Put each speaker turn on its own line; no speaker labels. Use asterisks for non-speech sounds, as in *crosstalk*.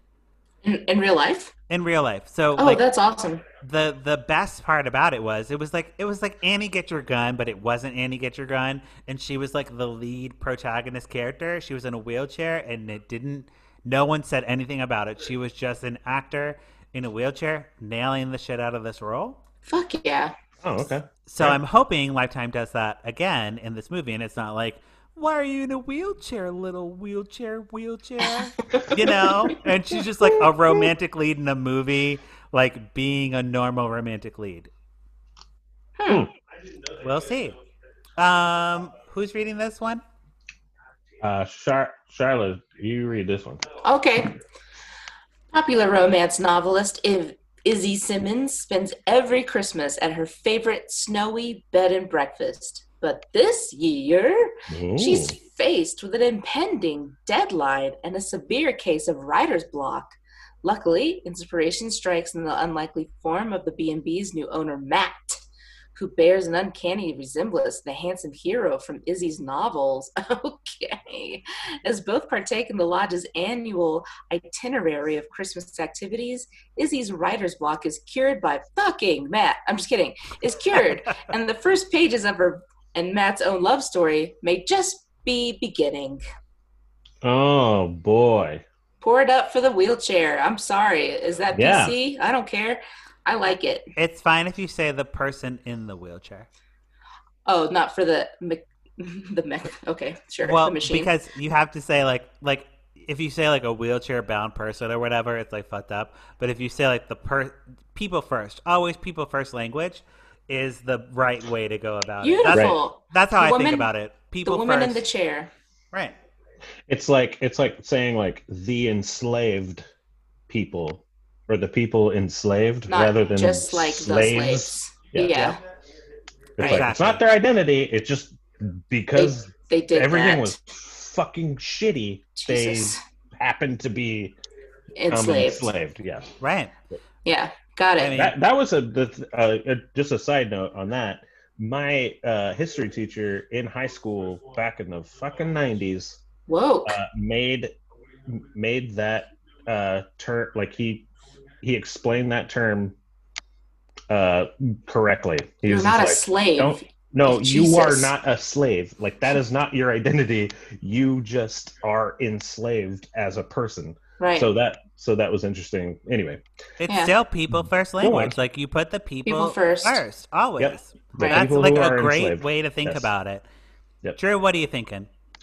in, in real life?
in real life. So
Oh,
like
that's awesome.
the the best part about it was it was like it was like Annie get your gun, but it wasn't Annie get your gun, and she was like the lead protagonist character. She was in a wheelchair, and it didn't. No one said anything about it. She was just an actor in a wheelchair, nailing the shit out of this role.
Fuck yeah.
Oh, okay.
So
Yeah.
I'm hoping Lifetime does that again in this movie, and it's not like, why are you in a wheelchair, little wheelchair, wheelchair? *laughs* you know? And she's just like a romantic lead in a movie, like being a normal romantic lead.
Hmm.
We'll see. Um, who's reading this one?
Uh, Char- Charlotte, you read this one.
Okay. Popular romance novelist Iv- Izzy Simmons spends every Christmas at her favorite snowy bed and breakfast. But this year, she's
Ooh.
faced with an impending deadline and a severe case of writer's block. Luckily, inspiration strikes in the unlikely form of the B&B's new owner, Matt, who bears an uncanny resemblance to the handsome hero from Izzy's novels. *laughs* okay. As both partake in the lodge's annual itinerary of Christmas activities, Izzy's writer's block is cured by fucking Matt. I'm just kidding. Is cured. and the first pages of her and Matt's own love story may just be beginning.
Oh, boy.
Pour it up for the wheelchair. I'm sorry. Is that
Yeah.
PC? I don't care. I like it.
It's fine if you say the person in the wheelchair.
Oh, not for the mech- *laughs* the mech. Okay, sure.
Well,
the machine.
because you have to say like like if you say like a wheelchair bound person or whatever, it's like fucked up. But if you say like the per people first, always people first language is the right way to go about it. uh, That's,
Right.
Beautiful.
that's how
The
I
woman-
think about it.
The
People
woman
first,
in the chair.
right?
It's like it's like saying like the enslaved people or the people enslaved
Not
rather than
just like
slaves.
the slaves.
Yeah.
Yeah,
It's, like, it's
Exactly.
not their identity. It's just because
they did
everything
that.
was fucking shitty.
Jesus.
They happened to be um,
enslaved.
enslaved. Yeah.
Right.
Yeah, got it.
I mean-
That that was a the, th- uh, uh, just a side note on that. My uh, history teacher in high school back in the fucking nineties
Woke.
uh, made made that uh, term like he he explained that term uh, correctly. He
You're
was
not a
just
slave.
don't- no, you are
Jesus.
not a slave. Like that is not your identity. You just are enslaved as a person.
right.
So that so that was interesting. Anyway,
It's
Yeah.
still people first
on.
language. Like you put the people,
People first.
first, always.
Yep. the
Right.
That's
people
like
who
a
are
great
enslaved.
way to think
Yes.
about it.
Yep.
Drew, what are you thinking?